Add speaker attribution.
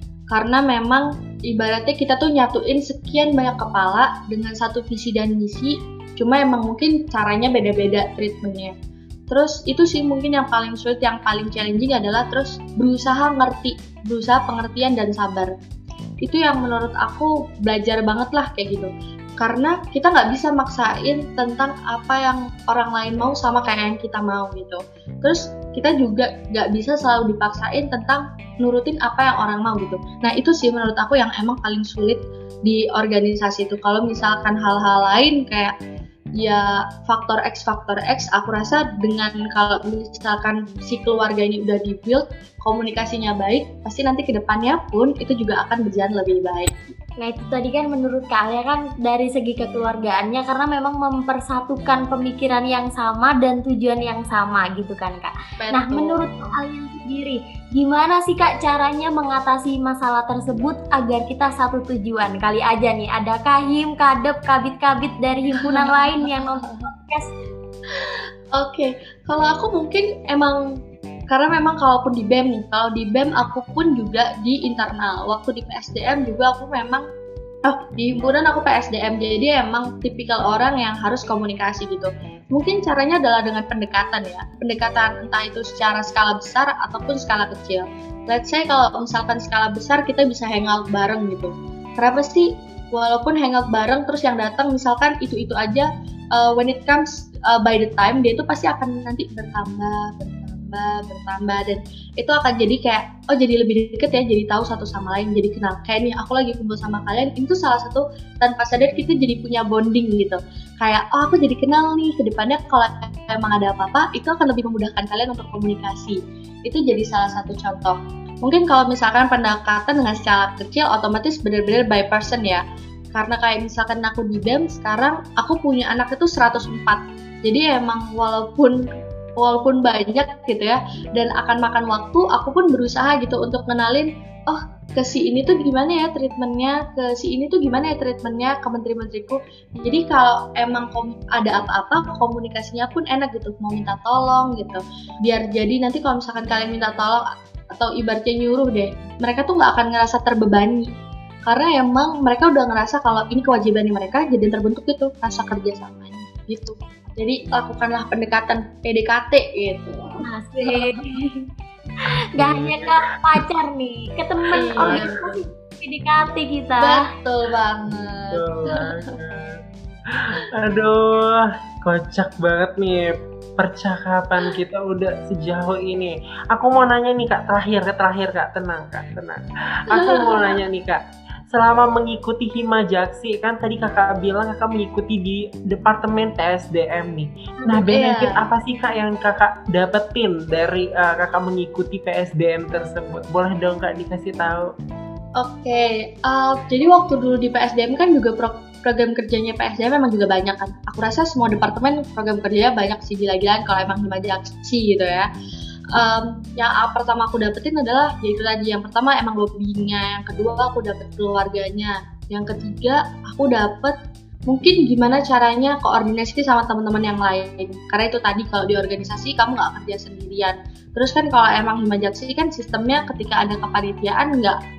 Speaker 1: Karena memang ibaratnya kita tuh nyatuin sekian banyak kepala dengan satu visi dan misi cuma emang mungkin caranya beda-beda treatmentnya. Terus itu sih mungkin yang paling sulit yang paling challenging adalah terus berusaha ngerti berusaha pengertian dan sabar. Itu yang menurut aku belajar banget lah kayak gitu. Karena kita nggak bisa maksain tentang apa yang orang lain mau sama kayak yang kita mau gitu. Terus kita juga nggak bisa selalu dipaksain tentang nurutin apa yang orang mau gitu. Nah itu sih menurut aku yang emang paling sulit di organisasi itu. Kalau misalkan hal-hal lain kayak ya faktor X faktor X aku rasa dengan kalau misalkan si keluarga ini udah dibuild komunikasinya baik pasti nanti ke depannya pun itu juga akan berjalan lebih baik
Speaker 2: Nah itu tadi kan menurut Kak Alia kan dari segi kekeluargaannya karena memang mempersatukan pemikiran yang sama dan tujuan yang sama gitu kan Kak. Nah
Speaker 1: Betul.
Speaker 2: menurut Kak Alia sendiri gimana sih Kak caranya mengatasi masalah tersebut agar kita satu tujuan? Kali aja nih ada Kahim, Kadep, Kabit-Kabit dari himpunan lain yang nonton podcast.
Speaker 1: Oke, kalau aku mungkin emang karena memang kalaupun di BEM nih, kalau di BEM aku pun juga di internal. Waktu di PSDM juga aku memang oh di himpunan aku PSDM jadi emang tipikal orang yang harus komunikasi gitu. Mungkin caranya adalah dengan pendekatan ya, pendekatan entah itu secara skala besar ataupun skala kecil. Let's say kalau misalkan skala besar kita bisa hangout bareng gitu. Kenapa sih? Walaupun hangout bareng terus yang datang misalkan itu-itu aja uh, when it comes uh, by the time dia itu pasti akan nanti bertambah bertambah bertambah dan itu akan jadi kayak oh jadi lebih deket ya jadi tahu satu sama lain jadi kenal. Kayak nih aku lagi kumpul sama kalian itu salah satu tanpa sadar kita jadi punya bonding gitu. Kayak oh aku jadi kenal nih ke depannya kalau emang ada apa-apa itu akan lebih memudahkan kalian untuk komunikasi. Itu jadi salah satu contoh. Mungkin kalau misalkan pendekatan dengan skala kecil otomatis benar-benar by person ya. Karena kayak misalkan aku di BEM sekarang aku punya anak itu 104 jadi emang walaupun walaupun banyak gitu ya dan akan makan waktu aku pun berusaha gitu untuk kenalin oh ke si ini tuh gimana ya treatmentnya? Ke si ini tuh gimana ya treatmentnya ke menteri-menteriku? Jadi kalau emang ada apa-apa komunikasinya pun enak gitu mau minta tolong gitu. Biar jadi nanti kalau misalkan kalian minta tolong atau ibaratnya nyuruh deh mereka tuh nggak akan ngerasa terbebani. Karena emang mereka udah ngerasa kalau ini kewajiban mereka jadi terbentuk gitu rasa kerjasamanya gitu jadi lakukanlah pendekatan PDKT gitu
Speaker 2: Asik. Gak hanya ke pacar nih, ke temen
Speaker 1: Iya.
Speaker 2: organisasi PDKT kita.
Speaker 1: betul banget
Speaker 3: Betul banget. Aduh, kocak banget nih percakapan kita udah sejauh ini. Aku mau nanya nih kak, terakhir terakhir kak, tenang kak, tenang. Aku mau nanya nih kak, selama mengikuti Himajaksi kan tadi kakak bilang kakak mengikuti di departemen TSDM nih. Nah benefit
Speaker 1: Iya.
Speaker 3: apa sih kak yang kakak dapetin dari uh, kakak mengikuti PSDM tersebut? Boleh dong kak dikasih tahu?
Speaker 1: Oke, uh, jadi waktu dulu di PSDM kan juga pro- program kerjanya PSDM memang juga banyak kan. Aku rasa semua departemen program kerjanya banyak sih gila-gilaan kalau emang Himajaksi gitu ya. Um, yang pertama aku dapetin adalah yaitu tadi yang pertama emang lobbyingnya, yang kedua aku dapet keluarganya, yang ketiga aku dapet mungkin gimana caranya koordinasi sama teman-teman yang lain. Karena itu tadi kalau di organisasi kamu nggak kerja sendirian. Terus kan kalau emang Himajaksi kan sistemnya ketika ada kepanitiaan nggak